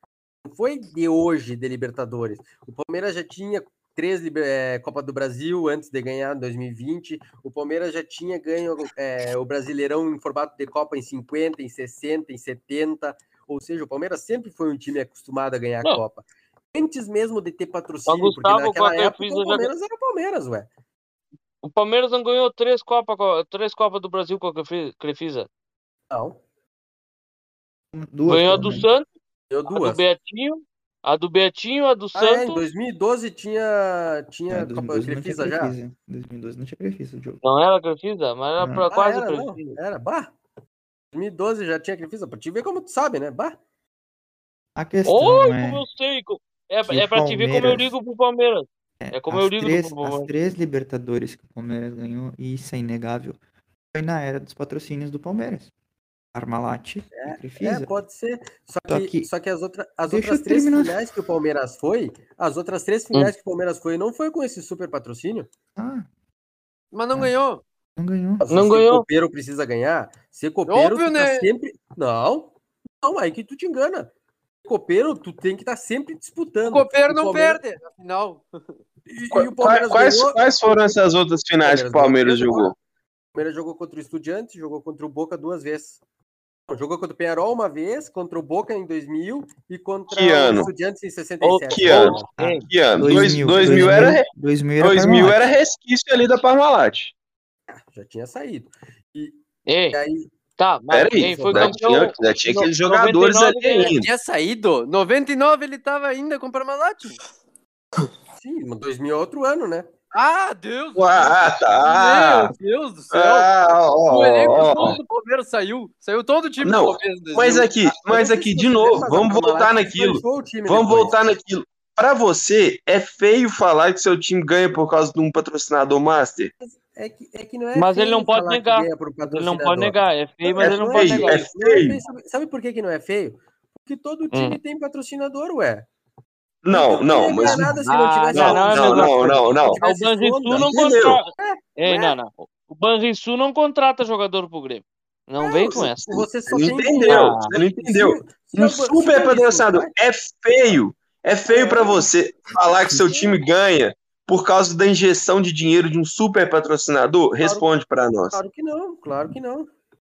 Não foi de hoje de Libertadores. O Palmeiras já tinha três liber- eh, Copa do Brasil antes de ganhar em 2020. O Palmeiras já tinha ganho eh, o Brasileirão em formato de Copa em 50, em 60, em 70. Ou seja, o Palmeiras sempre foi um time acostumado a ganhar a Não. Copa. Antes mesmo de ter patrocínio, Mas, Gustavo, porque naquela qual que eu fiz, época eu o já- Palmeiras era o Palmeiras, ué. O Palmeiras não ganhou três Copas, três Copas do Brasil com a Crefi- Crefisa. Não, Duas, né? ganhou a pelo do menos. Santos, deu a do duas. Betinho, a do Betinho, a do Ah, é, em Santos. 2012 tinha, tinha É, Copa 2012 não tinha Crefisa já? Crefisa. 2012 não tinha Crefisa o jogo. Não era a Crefisa, mas era Não. pra Ah, quase a era, não. Crefisa. Era, bah. 2012 já tinha Crefisa, pra te ver como tu sabe, né? Bah. A questão Oi, é né? como eu sei. co- É, que é o pra te ver como eu Palmeiras- ligo pro Palmeiras. É como eu as ligo três, pro as Palmeiras. três Libertadores que o Palmeiras ganhou, e isso é inegável, foi na era dos patrocínios do Palmeiras. Parmalat e É, Crefisa. pode ser. Só Só que, que- só que as, outra, as Deixa outras eu três terminar. finais que o Palmeiras foi, as outras Hum. três finais que o Palmeiras foi, não foi com esse super patrocínio. Ah, Mas não É. ganhou. não ganhou. Nossa, Não se ganhou. copeiro precisa ganhar, ser copeiro, Óbvio, tu tá né? sempre. Não, não, aí que tu te engana. Copeiro, tu tem que estar sempre O disputando. copeiro não Palmeiras- perde, afinal. E, e Qua- o Palmeiras Quais, ganhou. quais foram essas outras finais que o Palmeiras ganhou jogou? agora. O Palmeiras jogou contra o Estudiantes, jogou contra o Boca duas vezes. Não, Jogou contra o Penarol uma vez, contra o Boca em 2000 e contra Que o ano? Estudiantes em 67. Que se não me ano? engano. Ah, Que ano? 2000. 2000 era, 2000 era 2000 Parmalat. era resquício ali da Parmalat. Já tinha saído. E, Ei, e aí, tá, mas Peraí, ei, foi já tinha, campeão. já tinha no- aqueles jogadores 99 ali né? ganhou. ainda. Tinha saído. 99 ele tava ainda com o Parmalat. sim, no 2000 é outro ano, né? Ah, Deus do céu. Ah, tá. Meu Deus do céu. Ah, O elenco é ó, ó, ó. todo do Palmeiras saiu. Saiu todo o time Não, do Palmeiras. em 2000. Mas é aqui, mas Eu não sei aqui, se de você novo, lembra, mas a vamos Parmalat voltar naquilo. desmanchou O time Vamos depois. voltar naquilo. Pra você, é feio falar que seu time ganha por causa de um patrocinador master? É que, é que não é Mas ele não feio pode falar que negar. ganha pro Mas ele não pode patrocinador. negar. É feio, Não, mas ele não não pode feio, negar. é Não é feio. feio. Sabe, sabe por que, que não é feio? Porque Hum. todo time tem patrocinador, ué. Não, Então, não não, ia mas. ganhar nada se não Ah, tivesse já não é a Não, não, mesma patrocinador. não, coisa. não, Se não. É O tivesse Banrisul Honda. não Entendeu? contrata. Ei, não não, é? não. O Banrisul não contrata jogador pro Grêmio. Não vem é com essa. Você só Você não tem um. entendeu, Ah. você não E se, entendeu. o- se a, Um ba- se o super Banrisul patrocinador vai, é feio. É feio pra você falar que seu time ganha por causa da injeção de dinheiro de um super patrocinador? Responde pra nós. claro que não, claro que não.